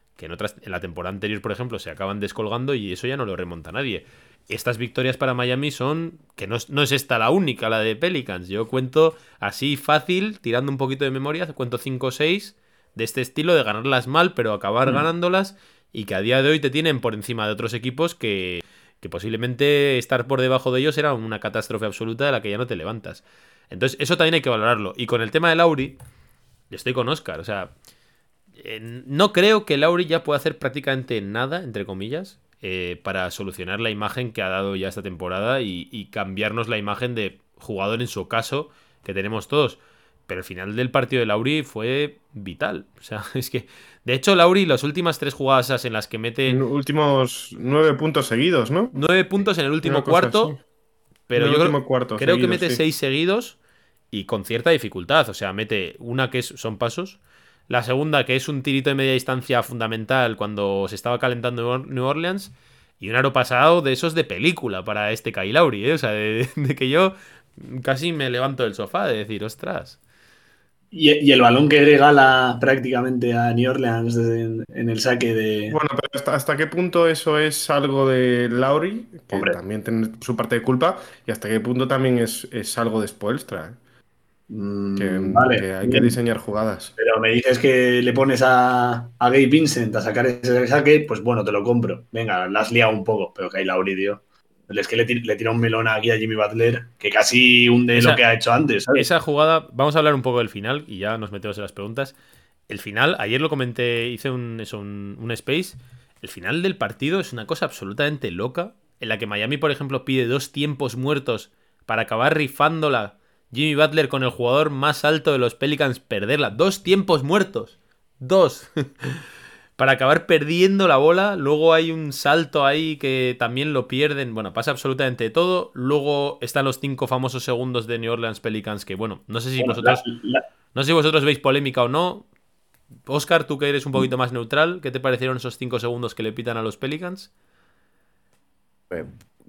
que en, otras, en la temporada anterior, por ejemplo, se acaban descolgando y eso ya no lo remonta nadie. Estas victorias para Miami son, que no es, no es esta la única, la de Pelicans. Yo cuento así fácil, tirando un poquito de memoria, cuento 5 o 6 de este estilo, de ganarlas mal, pero acabar ganándolas y que a día de hoy te tienen por encima de otros equipos que, que posiblemente estar por debajo de ellos era una catástrofe absoluta de la que ya no te levantas. Entonces, eso también hay que valorarlo. Y con el tema de Lauri, estoy con Oscar. O sea, eh, no creo que Lauri ya pueda hacer prácticamente nada, entre comillas, eh, para solucionar la imagen que ha dado ya esta temporada y cambiarnos la imagen de jugador en su caso que tenemos todos. Pero el final del partido de Lauri fue vital. O sea, es que, de hecho, Lauri, las últimas tres jugadas en las que mete En últimos nueve puntos seguidos, ¿no? nueve puntos en el último cuarto, así. pero el yo creo, cuarto creo que mete sí. seis seguidos y con cierta dificultad. O sea, mete una que es- son pasos. La segunda, que es un tirito de media distancia fundamental cuando se estaba calentando New Or- New Orleans. Y un aro pasado de esos de película para este Kyle Lowry, ¿eh? O sea, de, de que yo casi me levanto del sofá de decir, ostras. Y, y el balón que regala prácticamente a New Orleans desde en, en el saque de. Bueno, pero hasta, hasta qué punto eso es algo de Lauri, que Hombre. también tiene su parte de culpa, y hasta qué punto también es, es algo de Spoelstra, Mm, que, vale, que hay bien. que diseñar jugadas. Pero me dices que le pones a, a Gabe Vincent a sacar ese saque, pues bueno, te lo compro. Venga, la has liado un poco, pero Kyle Lowry, tío. Es que le, tir- le tira un melón aquí a Jimmy Butler, que casi hunde Esa- lo que ha hecho antes, ¿sabes? Esa jugada, vamos a hablar un poco del final y ya nos metemos en las preguntas. El final, ayer lo comenté, hice un, eso, un, un space. El final del partido es una cosa absolutamente loca, en la que Miami, por ejemplo, pide dos tiempos muertos para acabar rifándola. Jimmy Butler con el jugador más alto de los Pelicans perderla. Dos tiempos muertos. Dos. para acabar perdiendo la bola. Luego hay un salto ahí que también lo pierden. Bueno, pasa absolutamente todo. Luego están los cinco famosos segundos de New Orleans Pelicans que, bueno, no sé si Bueno, vosotros... la- la- No sé si vosotros veis polémica o no. Oscar, tú que eres un poquito más neutral, ¿qué te parecieron esos 5 segundos que le pitan a los Pelicans?